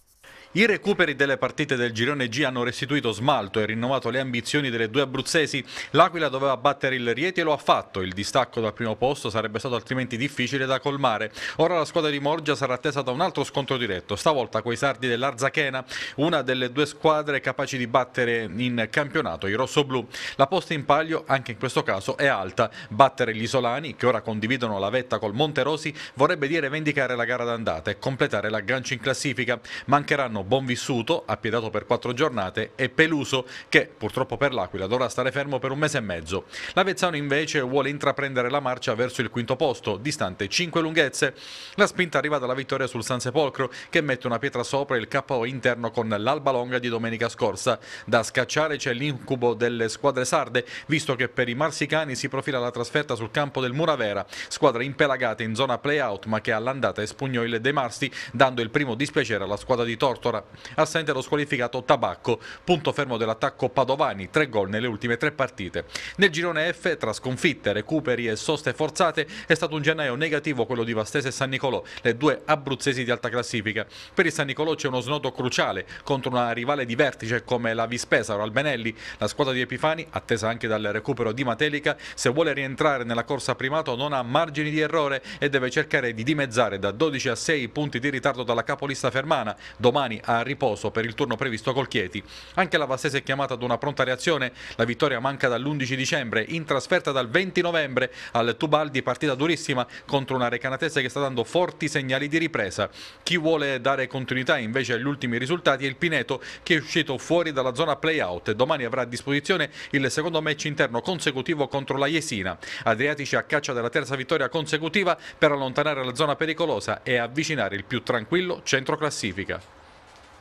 I recuperi delle partite del girone G hanno restituito smalto e rinnovato le ambizioni delle due abruzzesi. L'Aquila doveva battere il Rieti e lo ha fatto. Il distacco dal primo posto sarebbe stato altrimenti difficile da colmare. Ora la squadra di Morgia sarà attesa da un altro scontro diretto, stavolta coi sardi dell'Arzachena, una delle due squadre capaci di battere in campionato i rossoblù. La posta in palio, anche in questo caso, è alta. Battere gli isolani, che ora condividono la vetta col Monterosi, vorrebbe dire vendicare la gara d'andata e completare l'aggancio in classifica. Mancheranno Bonvissuto, appiedato per quattro giornate, e Peluso, che purtroppo per l'Aquila dovrà stare fermo per un mese e mezzo. L'Avezzano invece vuole intraprendere la marcia verso il quinto posto, distante 5 lunghezze. La spinta arriva dalla vittoria sul San Sepolcro, che mette una pietra sopra il KO interno con l'Alba Longa di domenica scorsa. Da scacciare c'è l'incubo delle squadre sarde, visto che per i marsicani si profila la trasferta sul campo del Muravera, squadra impelagata in zona play-out ma che all'andata espugnò il De Marsi, dando il primo dispiacere alla squadra di Tortora Tortora. Assente lo squalificato Tabacco, punto fermo dell'attacco Padovani, tre gol nelle ultime tre partite. Nel girone F, tra sconfitte, recuperi e soste forzate, è stato un gennaio negativo quello di Vastese e San Nicolò, le due abruzzesi di alta classifica. Per il San Nicolò c'è uno snodo cruciale contro una rivale di vertice come la Vispesa o Albenelli. La squadra di Epifani, attesa anche dal recupero di Matelica, se vuole rientrare nella corsa primato non ha margini di errore e deve cercare di dimezzare da 12 a 6 punti di ritardo dalla capolista fermana. Domani a riposo per il turno previsto col Chieti. Anche la Vastese è chiamata ad una pronta reazione, la vittoria manca dall'11 dicembre, in trasferta dal 20 novembre al Tubaldi, partita durissima contro una Recanatese che sta dando forti segnali di ripresa. Chi vuole dare continuità invece agli ultimi risultati è il Pineto che è uscito fuori dalla zona play-out e domani avrà a disposizione il secondo match interno consecutivo contro la Jesina. Adriatici a caccia della terza vittoria consecutiva per allontanare la zona pericolosa e avvicinare il più tranquillo centro classifica.